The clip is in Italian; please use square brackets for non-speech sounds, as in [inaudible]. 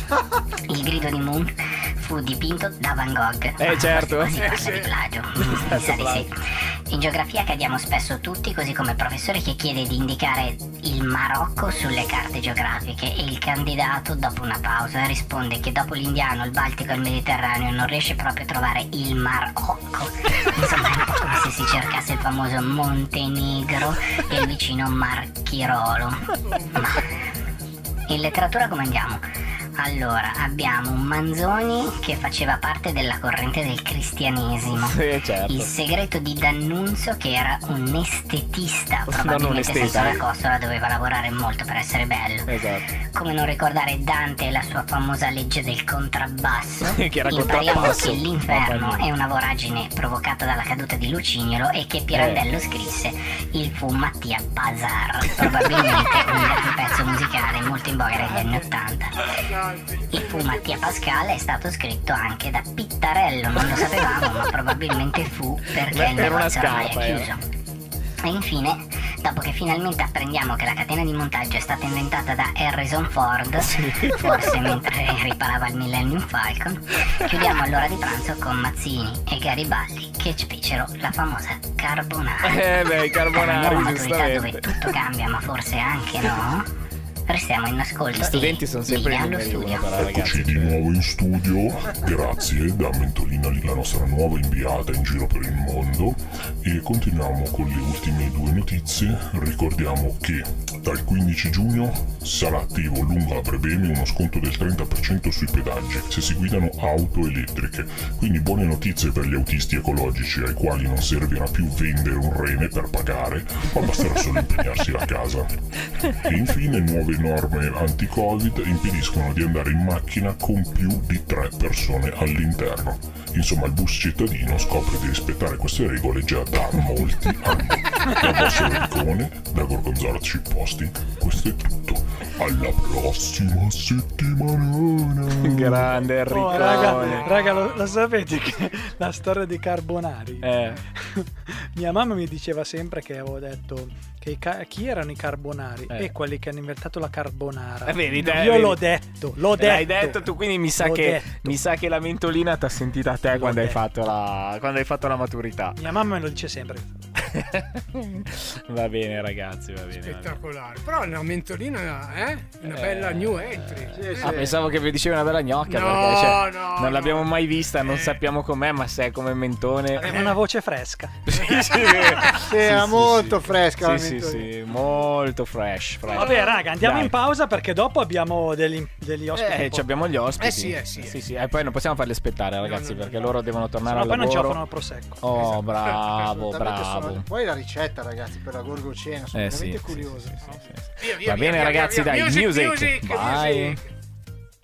Il grido di Moon fu dipinto da Van Gogh. Eh, certo. Ma Si parla di [laughs] plagio. Mi sa di sì. In geografia cadiamo spesso tutti, così come il professore che chiede di indicare il Marocco sulle carte geografiche e il candidato, dopo una pausa, risponde che dopo l'Indiano, il Baltico e il Mediterraneo non riesce proprio a trovare il Marocco. Insomma, è un po' come se si cercasse il famoso Montenegro e il vicino Marchirolo. Ma in letteratura come andiamo? Allora, abbiamo un Manzoni che faceva parte della corrente del cristianesimo. Sì, Il certo. segreto di D'Annunzio che era un estetista, non un probabilmente esteta, senza eh. la costola doveva lavorare molto per essere bello. Esatto. Come non ricordare Dante e la sua famosa legge del contrabbasso? [laughs] Che era Impariamo contrabbasso. che l'inferno Mamma mia. è una voragine provocata dalla caduta di Lucignolo e che Pirandello Eh. scrisse il fu Mattia Bazar, probabilmente un [laughs] grande pezzo musicale molto in voga negli anni Ottanta. Il fu Mattia Pascal è stato scritto anche da Pittarello, non lo sapevamo, ma probabilmente fu perché Beh, il era una eh. negozio ormai scarpa, è era. chiuso. E infine dopo che finalmente apprendiamo che la catena di montaggio è stata inventata da [laughs] Harrison Ford, forse mentre riparava il Millennium Falcon, chiudiamo all'ora di pranzo con Mazzini e Garibaldi che ci fecero la famosa carbonara. Eh beh, i Una nuova carbonari, maturità dove giustamente. tutto cambia, ma forse anche no? Restiamo in ascolto. Gli studenti sono sempre Linea i allo numeri uno, però, studio. Eccoci ragazzi. di nuovo in studio, grazie da Mentolina, la nostra nuova inviata in giro per il mondo e continuiamo con le ultime due notizie. Ricordiamo che dal 15 giugno sarà attivo lungo a Brebemi uno sconto del 30% sui pedaggi se si guidano auto elettriche, quindi buone notizie per gli autisti ecologici ai quali non servirà più vendere un rene per pagare, ma basterà solo impegnarsi la casa. E infine nuove norme anti-Covid impediscono di andare in macchina con più di tre persone all'interno. Insomma, il bus cittadino scopre di rispettare queste regole già da molti anni. Da Bosso Riccone, da Gorgonzola Ciposti, questo è tutto. Alla prossima settimana! Grande Enrico. Oh, raga, raga, lo, lo sapete che [laughs] la storia dei carbonari? Eh. [laughs] Mia mamma mi diceva sempre che avevo detto che i ca- chi erano i carbonari Eh. e quelli che hanno inventato la carbonara. Eh, vedi, dai, Io vedi. Eh, l'ho detto, l'ho detto. L'hai detto tu, quindi mi sa, L'ho che, detto. mi sa che la mentolina ti ha sentita a te quando hai, detto. fatto la, quando hai fatto la maturità. Mia mamma me lo dice sempre. [laughs] va bene, ragazzi, va bene. va bene. Spettacolare. Però la mentolina è una Eh. bella new entry. Sì, sì. Ah, pensavo che vi dicevi una bella gnocca. No, perché, cioè, no, non no. l'abbiamo mai vista, non Eh. sappiamo com'è, ma se è come mentone. [laughs] Aveva una voce fresca. [laughs] sì, sì, era molto fresca la Sì, sì, mentolina. sì, molto fresh. fresh. Eh, Vabbè, raga, andiamo Dai. in pausa perché dopo abbiamo degli, degli ospiti. Eh, ci abbiamo gli ospiti. Eh sì, eh sì, eh sì, sì. E poi non possiamo farli aspettare, ragazzi, no, no, perché no. loro devono tornare Sennò poi al non ci lavoro. offrono il prosecco. Oh, Esatto. bravo, Assolutamente sono- bravo. Poi la ricetta, ragazzi, per la gorgocena, sono Eh, sì, veramente sì, curioso. sì, sì, sì, sì. Via, via, Va via, bene, via, ragazzi, via, via. dai, Music, music. music, Bye. music.